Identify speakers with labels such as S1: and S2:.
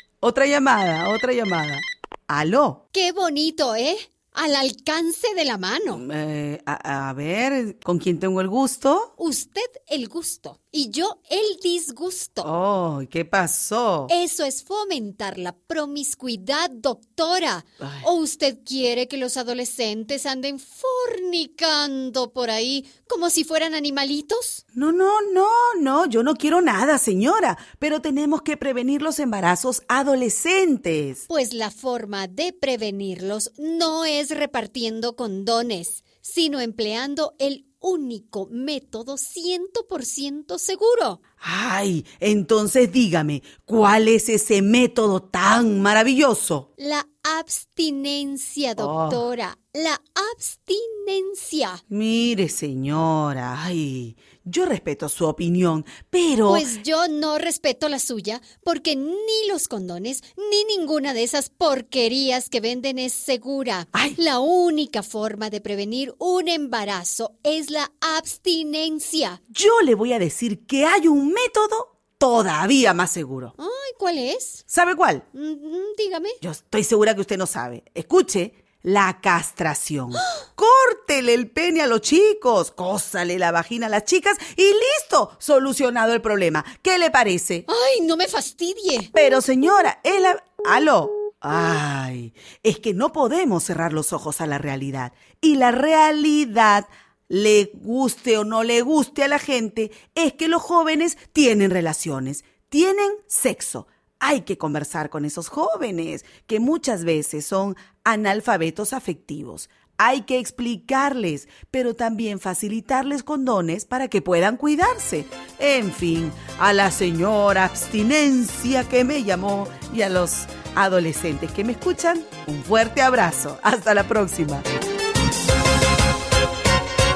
S1: Otra llamada, otra llamada. Aló.
S2: Qué bonito, ¿eh? Al alcance de la mano.
S1: Eh, a, a ver, ¿con quién tengo el gusto?
S2: Usted el gusto y yo el disgusto.
S1: Oh, ¿qué pasó?
S2: Eso es fomentar la promiscuidad, doctora.
S1: Ay.
S2: ¿O usted quiere que los adolescentes anden fornicando por ahí como si fueran animalitos?
S1: No, no, no, no, yo no quiero nada, señora, pero tenemos que prevenir los embarazos adolescentes.
S2: Pues la forma de prevenirlos no es repartiendo condones, sino empleando el único método 100% seguro.
S1: Ay, entonces dígame, ¿cuál es ese método tan maravilloso?
S2: La abstinencia,
S1: Oh.
S2: doctora. La abstinencia.
S1: Mire, señora, ay, yo respeto su opinión, pero
S2: Pues yo no respeto la suya porque ni los condones ni ninguna de esas porquerías que venden es segura.
S1: Ay.
S2: La única forma de prevenir un embarazo es la abstinencia.
S1: yo le voy a decir que hay un método todavía más seguro.
S2: Ay, cuál es?
S1: ¿Sabe cuál?
S2: Mm, dígame.
S1: Yo estoy segura que usted no sabe. Escuche, la castración. Córtele el pene a los chicos, cósale la vagina a las chicas y listo, solucionado el problema. ¿Qué le parece?
S2: Ay, no me fastidie.
S1: Pero señora, es la... ¡Aló! Ay, es que no podemos cerrar los ojos a la realidad. Y la realidad, le guste o no le guste a la gente, es que los jóvenes tienen relaciones, tienen sexo. Hay que conversar con esos jóvenes, que muchas veces son analfabetos afectivos. Hay que explicarles, pero también facilitarles condones para que puedan cuidarse. En fin, a la señora abstinencia que me llamó y a los adolescentes que me escuchan, un fuerte abrazo. Hasta la próxima.